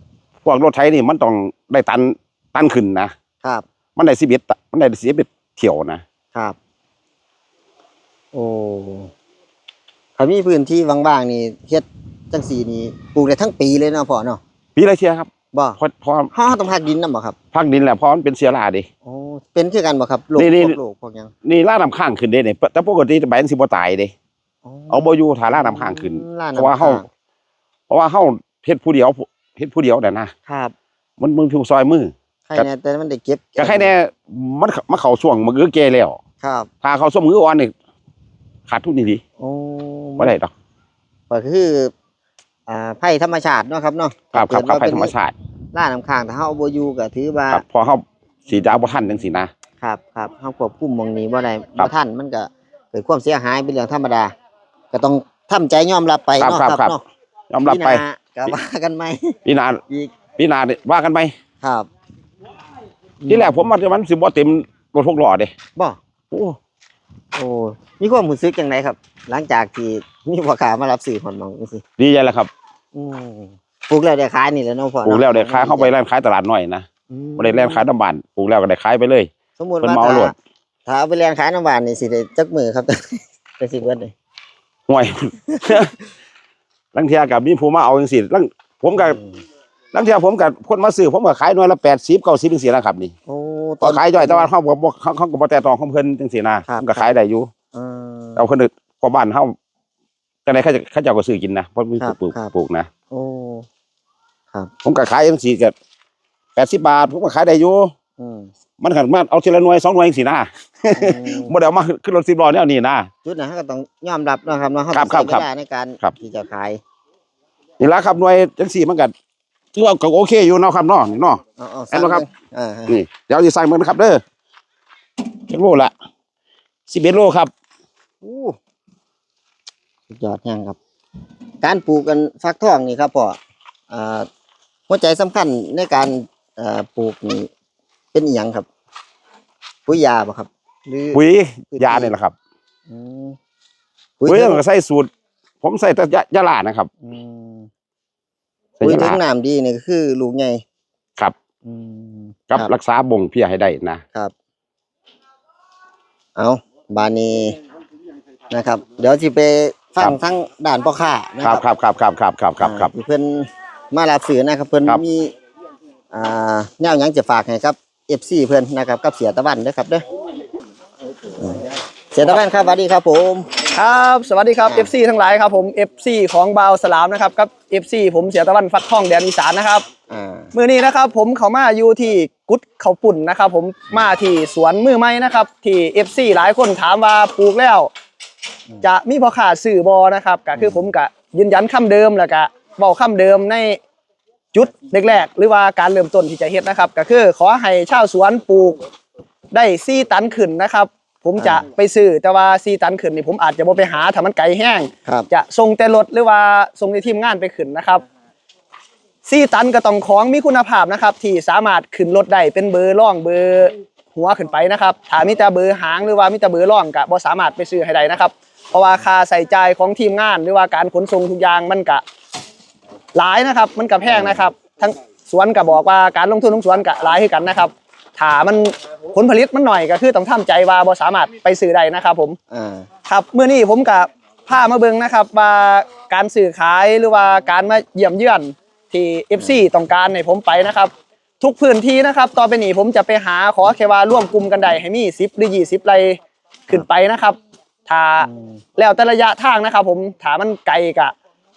พวกรถไถนี่มันต้องได้ตันตันขึ้นนะครับ มันได้สิบเอ็ดมันได้สิบเอ็ดเที่ยวนะครับ โอ้เขามีพื้นที่ว่างๆนี่เฮ็ดจังสีนี้ปลูกได้ทั้งปีเลยเนาะพ่อเนาะปีละเทียครับ บ่เพราะเพราะเฮาต้องพักดินนำบ่ครับพักดินแหละเพราะมันเป็นเสียราดิโอ้เป็นคือกันบ่ครับโรคนี่นี่พวกโรคพวกหยังนี่ล่าน้ำข้างขึ้นเด้เนี่ยแต่ปกติใบมันสิบ่ตายเด้เอาบ่อยู่ถ้าล่าน้ำข้างขึ้นล่เพราะว่าเฮาน้ำค้งเพราะว่าเฮาเฮ็ดผู้เดียวเฮ็ดผู้เดียวน่ะนะครับ มันมึงผิวซอยมือใครแน่แต่มันได้เก็บก็ใครแน่มันมาเข้าช่วงมันก็แก่แล้ว ครับ ถ้าเข้าช่วงมืออ่อนนี่ขาดทุนนี่ดีโอ้บ่ได้ดอกก็คือ อ่าภัยธรรมชาติเนาะครับเนาะครับครับครับภัยธรรมชาติล่าน้ำค้างถ้าเฮาเอาบ่อยู่ก็ถือว่าครับพอเฮาสีดาวบ่ทันจังซี่นะ ครับครับเฮาควบคุมหมองนี้บ่ได้ครับ่บทันมันก็เกิดความเสียหายเป็นเรื่องธรรมดา ก็ต้องทำใจยอมรับไปครับเนาะครับครับครับเนาะยอมรับไปปีหน้าก็ว่ากันใหม่ปีหน้าอีกปีหน้านี่ว่ากันไปครับที่แรกผมว่ามันสิบ่เต็มรถหกล้อเด้บ่ โอ้โอ้มีความรู้สึกจังไดครับ หลังจากที่มีพ่อค้ามารับซื้อหอนมองจังซี่ดีใจแล้วครับ อืมปลูกแล้วได้ขายนี่แหล้วเนาะพ่อปลูกเนาะแล้วได้ขายเข้าไปร้านขายตลาดน้อยนะอืมบ่ได้แล่นขายน้ำบ้านปลูกแล้วก็ได้ขายไปเลย สมมุติเพิ่นว่าเมาถ้าโลดถ้าเอาไปเรียนขายน้ำหวานนี่สิได้จักมือครับจักสิเบิดเลยห่วย ลังเทียกับมีผู้มาเอาจังซี่ลังผมกับอืมลังเทียผมกับคนมาซื้อผมก็ขายหน่วยละ80 90จังซี่นะครับนี่โอ้ก็ขายย่อยแต่ว่าเขาบ่บ่เขาเขาก็บ่แต่ตองของเพิ่นจังซี่นะครับ ผมก็ขายได้อยู่ เออเอาคนอื่นพอบ้านเฮา จังได๋เขาจะเขาเจ้าก็ซื้อกินนะเพราะมีครับปลูกครับ ปลูกนะโอ้ ครับ ผมก็ขายจังซี่ก็80บาทผมก็ขายได้อยู่อืมมันขันมาเอาทีละหน่วยสองหน่วยจังซี่นะบ่ได้เอามาขึ้นรถ10ล้อแนวนี้นะ จุดนั้นเราก็ต้องยอมรับเนาะครับเนาะเขาครับต้องครับใช้เวลาในการครับ ที่จะขายนี่ละครับหน่วยจังซี่มันก็ถือว่าก็โอเคอยู่เนาะครับเนาะนี่เนาะ เอาเอาเห็นไหมครับอ่าฮะนี่เดี๋ยวสิใส่มันนะครับเด้อจักโลละ11โลครับ อู้ สุดยอดแห่งครับ การปลูกกันฟักทองนี่ครับพ่ออ่าหัวใจสำคัญในการเอ่อปลูกนี่เป็นอีหยังครับ ปุ๋ยยาบ่ครับหรือปุ๋ยยาเนี่ยแหละครับอืมปุ๋ยถึงก็ใส่สูตร ผมใส่แต่ยายาลานะครับอืมใส่ปุ๋ยยาถึลางน้ำดีนี่ก็คือลูกใหญ่ครับอืมกับครับรักษาบ่งเพียให้ได้นะครับ เอาบานนี้นะครับ เดี๋ยวสิไป ฟังทั้งด่านพ่อค้านะคครัรับบครับครับครับครับครับครับครับ อ่าที่เพิ่นมารับสื่อนะครับ เพิ่นครับ มีอ่าแนวหยังจะฝากให้ครับ FC เพิ่นนะครับกับเสียตะวันเด้อครับเด้ออืมเสียตะวันครับสวัสดีครับผม ครับ สวัสดีครับ อ่า FC ทั้งหลายครับผม FC ของบาวสลามนะครับกับ FC ผมเสียตะวันฟักทองแดนอีสานนะครับอ่ามือนี้นะครับผมเขามาอยู่ที่กุดเขาปุ่นนะครับ ผมมาที่สวนมือไม้นะครับที่ FC หลายคนถามว่าปลูกแล้ว จะมีพอขาดสื่อบอนะครับก็คือผมก็ยืนยันคำเดิมแล้วก็บอกคำเดิมในจุดแรกๆหรือว่าการเริ่มต้นที่จะเฮ็ดนะครับ ก็คือขอให้ชาวสวนปลูกได้ซีตันขึ้นนะครับ ผมจะไปซื้อแต่ว่าซีตันขึ้นนี่ผมอาจจะบ่ไปหาถ้ามันไกลแห้งครับจะส่งแต่รถหรือว่าส่งในทีมงานไปขึ้นนะครับซีตันก็ต้องของมีคุณภาพนะครับ ที่สามารถขึ้นรถได้เป็นเบอร์ร่องเบอร์หัวขึ้นไปนะครับถ้ามีแต่เบอร์หางหรือว่ามีแต่เบอร์ร่องก็บ่สามารถไปซื้อให้ได้นะครับ เพราะว่าค่าใส่ใจายของทีมงานหรือว่าการขนส่งทุกอย่างมันก็หลายนะครับ มันก็แพงนะครับ ทั้งสวนก็บอกว่าการลงทุนของสวนก็หลายให้กันนะครับถ้ามันผลผลิตมันหน่อยก็คือต้องทำใจว่าบ่สามารถไปซื้อได้นะครับ ผมอ่าครับเมื่อนี้ผมกับพามาเบิ่งนะครับ ว่าการสื่อขายหรือว่าการมาเยี่ยมเยือนที่ FC ต้องการให้ผมไปนะครับ ทุกพื้นที่นะครับต่อไปนี้ผมจะไปหาขอแค่ว่าร่วมกลุ่มกันได้ให้มี10หรือ20ไรขึ้นไปนะครับ ถ้าแล้วแต่ระยะทางนะครับผมถ้ามันไกลกะ